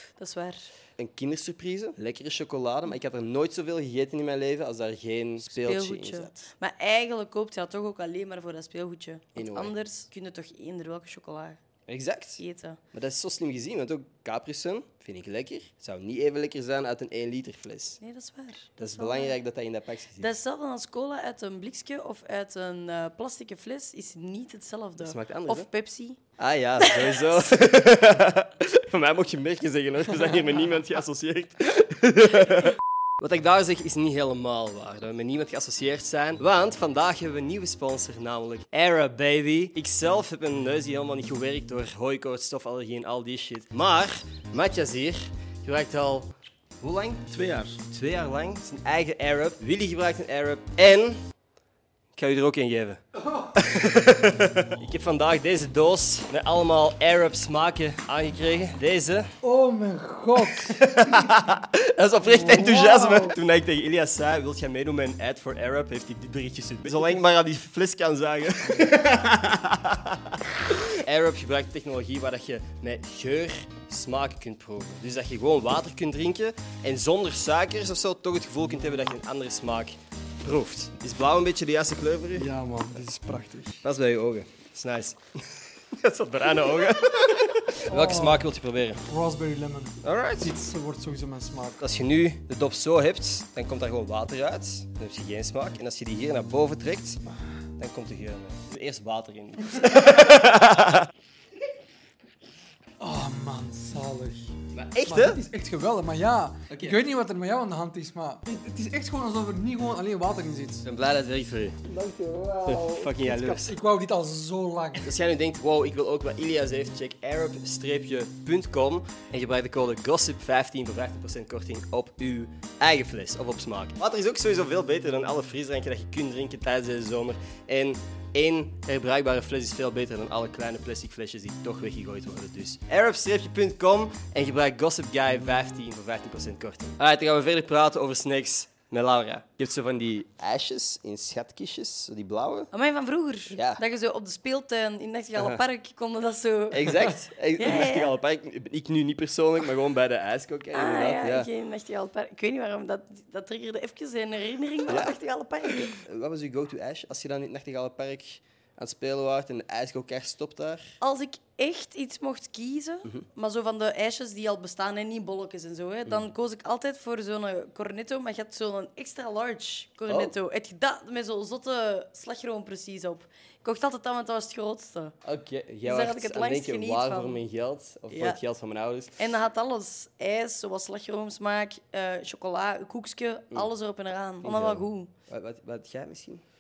Dat is waar. Een kindersurprise, lekkere chocolade, maar ik had er nooit zoveel gegeten in mijn leven als daar geen speeltje in Speelgoedje. zat. Maar eigenlijk koopt je dat toch ook alleen maar voor dat speelgoedje. Want In a way. anders kun je toch eender welke chocola Exact. eten. Maar dat is zo slim gezien, want ook Capricen vind ik lekker. zou niet even lekker zijn uit een 1 liter fles. Nee, dat is waar. Dat, Dat is wel belangrijk dat dat in dat pakje zit. waar. Dat is hetzelfde als cola uit een blikje of uit een eh plastic fles is niet hetzelfde. Dat smaakt anders, Of hè? Pepsi. Ah ja, sowieso. Voor mij mocht je merken zeggen hoor, er zijn hier met niemand geassocieerd. Wat ik daar zeg is niet helemaal waar, dat we met niemand geassocieerd zijn. Want vandaag hebben we een nieuwe sponsor, namelijk Era Baby. Ikzelf heb mijn neus die helemaal niet gewerkt door hooikoorts, stofallergie en al die shit. Maar Matthias hier gebruikt al, hoe lang? Twee jaar. Twee jaar lang zijn eigen Arab. Willy gebruikt een Arab. En ik ga u er ook een geven. ik heb vandaag deze doos met allemaal Arab smaken aangekregen. Deze. Oh mijn god. Dat is oprecht enthousiasme. Toen ik tegen Ilias zei, wilt jij meedoen met een ad voor Arab, heeft hij dit berichtje gestuurd. Zolang ik maar aan die fles kan zagen. Arab gebruikt technologie waar dat je met geur smaken kunt proeven. Dus dat je gewoon water kunt drinken en zonder suikers of zo toch het gevoel kunt hebben dat je een andere smaak proeft. Is blauw een beetje de juiste kleur voor u? Ja man, dit is prachtig. Pas bij je ogen. Dat is nice. Dat is wat bruine ogen. Welke smaak wilt je proberen? Raspberry lemon. Alright, ziet Ze wordt sowieso mijn smaak. als je nu de dop zo hebt, dan komt daar gewoon water uit. Dan heb je geen smaak. En als je die hier naar boven trekt, dan komt er geur mee. Dus eerst water in. Oh man, zalig. Maar echt, Maar hè? dit is echt geweldig, maar ja. Ik weet niet wat er met jou aan de hand is, maar het, het is echt gewoon alsof er niet gewoon alleen water in zit. Ik ben blij dat het werkt voor u. Dankjewel. Fucking jaloers. Ik wou dit al zo lang. Als jij nu denkt, wow, ik wil ook wat Ilias heeft, check arab-.com en gebruik de code GOSSIP15 voor 15% korting op uw eigen fles of op smaak. Water is ook sowieso veel beter dan alle frisdranken dat je kunt drinken tijdens deze zomer. En één herbruikbare fles is veel beter dan alle kleine plastic flesjes die toch weggegooid worden. Dus arab-.com en gebruik GossipGuy15 voor 15% korting. Alright, dan gaan we verder praten over snacks met Laura. Je hebt zo van die ijsjes in schatkistjes, zo die blauwe. Amai, van vroeger. Ja. Dat je zo op de speeltuin in Nachtigale Park kon dat zo... Exact. Ik Ja, ja, dacht ja. al, pak, ik- ik nu niet persoonlijk, maar gewoon bij de ijskok. hè, Ah inderdaad, ja, ja. oké, Nachtigale Park. Ik weet niet waarom, dat, dat triggerde even een herinnering aan Ja. Nachtigale Park. Wat was uw go-to ijsje als je dan in het Nachtigale Park aan het spelen waart en de ijskokker stopt daar? Als ik echt iets mocht kiezen, Mhm. maar zo van de ijsjes die al bestaan en niet bolletjes en zo, hè, Mhm. dan koos ik altijd voor zo'n eh, cornetto, maar je had zo'n extra large cornetto. Oh. Het je dat met zo'n zotte slagroom precies op. Ik kocht altijd dat, want dat was het grootste. Oké, jij daar was had ik het aan langst het denken geniet waar van. voor mijn geld, of voor Ja. het geld van mijn ouders. En dat had alles. IJs, zoals slagroomsmaak, eh chocola, een koekje, Mm. alles erop en eraan. Allemaal wel goed. Wat, wat, wat jij misschien?